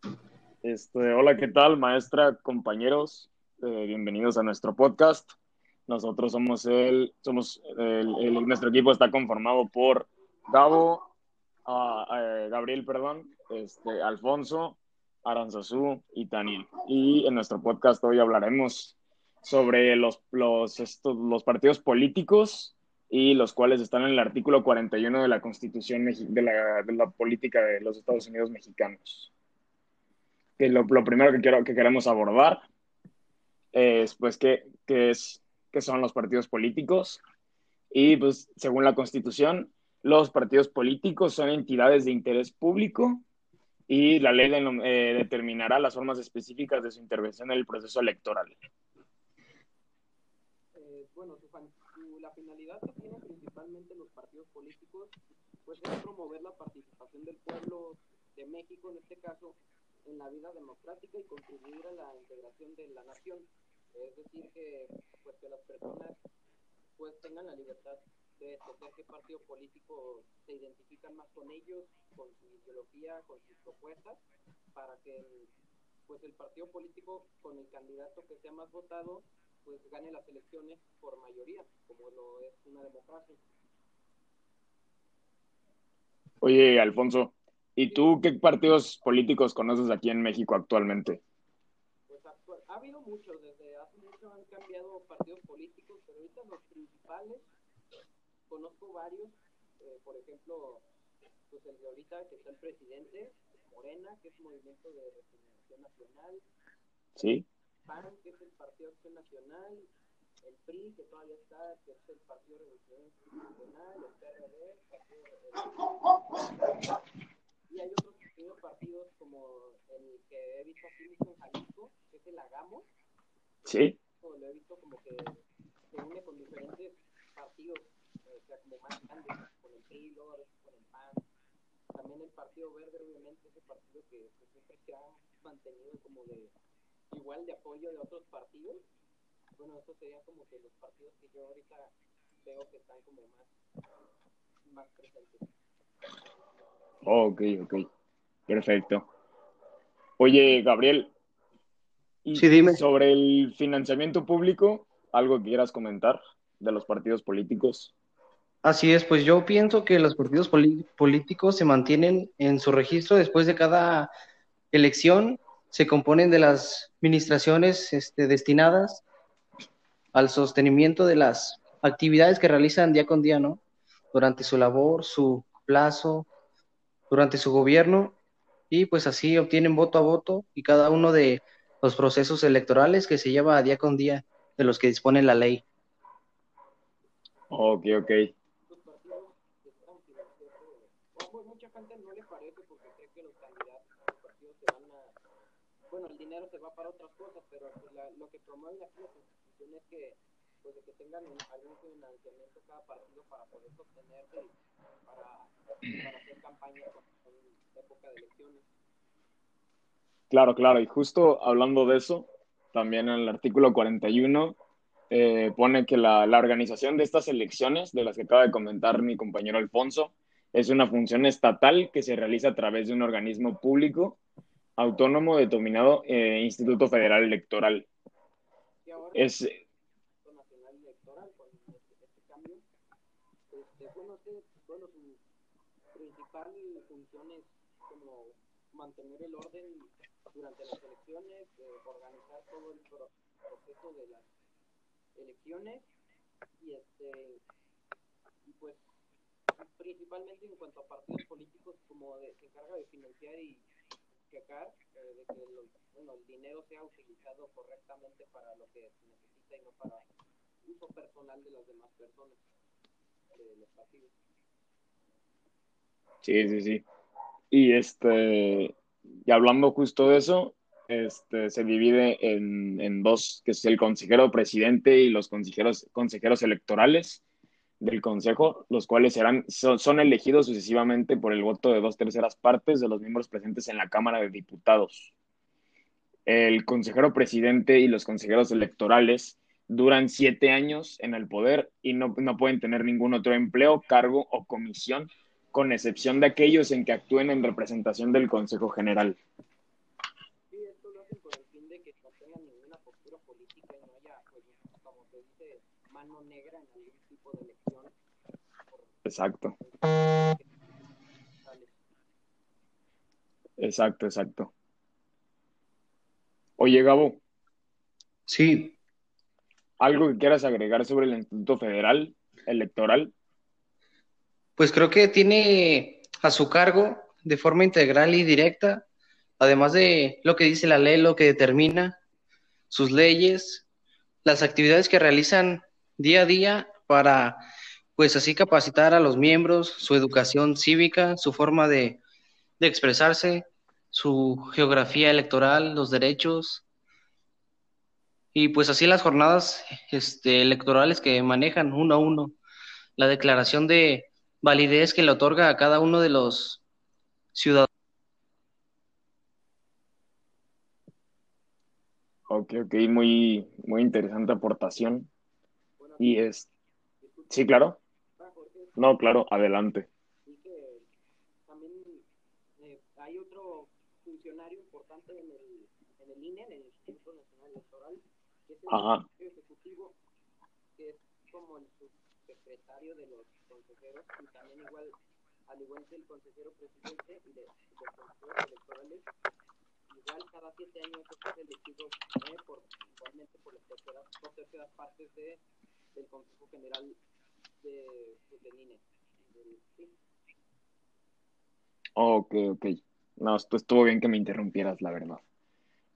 Este, hola, ¿qué tal, maestra, compañeros? Eh, bienvenidos a nuestro podcast. Nosotros somos el, somos el, nuestro equipo está conformado por Gabo, uh, Gabriel, perdón, este, Alfonso, Aranzazú y Taniel. Y en nuestro podcast hoy hablaremos sobre los, los, estos, los partidos políticos y los cuales están en el artículo 41 de la Constitución de la, de la política de los Estados Unidos mexicanos. Que lo, lo, primero que, quiero, que queremos abordar es, pues, qué, qué, es, qué son los partidos políticos. Y, pues, según la Constitución, los partidos políticos son entidades de interés público y la ley de, eh, determinará las formas específicas de su intervención en el proceso electoral. Eh, bueno, la finalidad que tienen principalmente los partidos políticos pues, es promover la participación del pueblo de México, en este caso, en la vida democrática y contribuir a la integración de la nación. Es decir, que, pues, que las personas pues, tengan la libertad de escoger qué partido político se identifican más con ellos, con su ideología, con sus propuestas, para que pues el partido político con el candidato que sea más votado pues gane las elecciones por mayoría, como lo es una democracia. Oye, Alfonso, ¿y tú qué partidos políticos conoces aquí en México actualmente? Pues actual, ha habido muchos, desde hace mucho han cambiado partidos políticos, pero ahorita los principales conozco varios, eh, por ejemplo, pues el de ahorita que está el presidente, Morena, que es Movimiento de Regeneración Nacional. Sí. PAN, que es el Partido Acción Nacional, el PRI, que todavía está, que es el Partido Revolucionario Nacional, el PRD, el Partido Y hay otros pequeños partidos como el que he visto aquí mismo en Jalisco, que es el Agamo. Sí. Lo he visto como que se une con diferentes partidos o sea, como más grandes, con el PRI, luego con el PAN. También el Partido Verde, obviamente, ese partido que, que siempre se ha mantenido como de igual de apoyo de otros partidos. Bueno, eso sería como que los partidos que yo ahorita veo que están como más, más presentes. ok, ok. Perfecto. Oye, Gabriel. Y sí, dime. Sobre el financiamiento público, ¿algo que quieras comentar de los partidos políticos? Así es, pues yo pienso que los partidos políticos se mantienen en su registro después de cada elección, se componen de las administraciones este, destinadas al sostenimiento de las actividades que realizan día con día, ¿no? Durante su labor, su plazo, durante su gobierno, y pues así obtienen voto a voto y cada uno de los procesos electorales que se lleva día con día de los que dispone la ley. Ok, ok. Bueno, el dinero se va para otras cosas, pero la, lo que promueve aquí la Constitución es que, pues, de que tengan algún financiamiento cada partido para poder sostenerse para hacer campaña en época de elecciones. Claro, claro, y justo hablando de eso, también en el artículo 41 eh, pone que la, la, organización de estas elecciones, de las que acaba de comentar mi compañero Alfonso, es una función estatal que se realiza a través de un organismo público autónomo denominado eh, Instituto Federal Electoral. Es, función es como mantener el orden durante las elecciones, eh, organizar todo el proceso de las elecciones y este y pues principalmente en cuanto a partidos políticos como de, se encarga de financiar y checar eh, de que el, bueno, el dinero sea utilizado correctamente para lo que se necesita y no para uso personal de las demás personas de los partidos. Sí, sí, sí. Y este, y hablando justo de eso, este, se divide en, en dos, que es el consejero presidente y los consejeros, consejeros electorales del Consejo, los cuales serán, son, elegidos sucesivamente por el voto de dos terceras partes de los miembros presentes en la Cámara de Diputados. El consejero presidente y los consejeros electorales duran siete años en el poder y no, no pueden tener ningún otro empleo, cargo o comisión con excepción de aquellos en que actúen en representación del Consejo General. Sí, esto lo hacen con el fin de que no tengan ninguna postura política y no haya, pues, mano negra en algún tipo de elección. Exacto. Exacto, exacto. Oye, Gabo, Sí, ¿algo que quieras agregar sobre el Instituto Federal Electoral? pues creo que tiene a su cargo de forma integral y directa, además de lo que dice la ley, lo que determina sus leyes, las actividades que realizan día a día para, pues así capacitar a los miembros, su educación cívica, su forma de, de expresarse, su geografía electoral, los derechos, y pues así las jornadas este, electorales que manejan uno a uno, la declaración de validez que le otorga a cada uno de los ciudadanos. Ok, ok, muy, muy interesante aportación. Y es, sí, claro. No, claro, adelante. También hay otro funcionario importante en el, en el INE, en el Instituto Nacional Electoral, que es el Ajá. ejecutivo, que es como el subsecretario de los consejeros, y también igual, al igual que el consejero presidente y de, de los consejeros electorales, igual cada siete años es elegido eh, por, igualmente por las terceras, dos terceras partes de, del Consejo General de, pues. Ok, ok. No, esto estuvo bien que me interrumpieras, la verdad.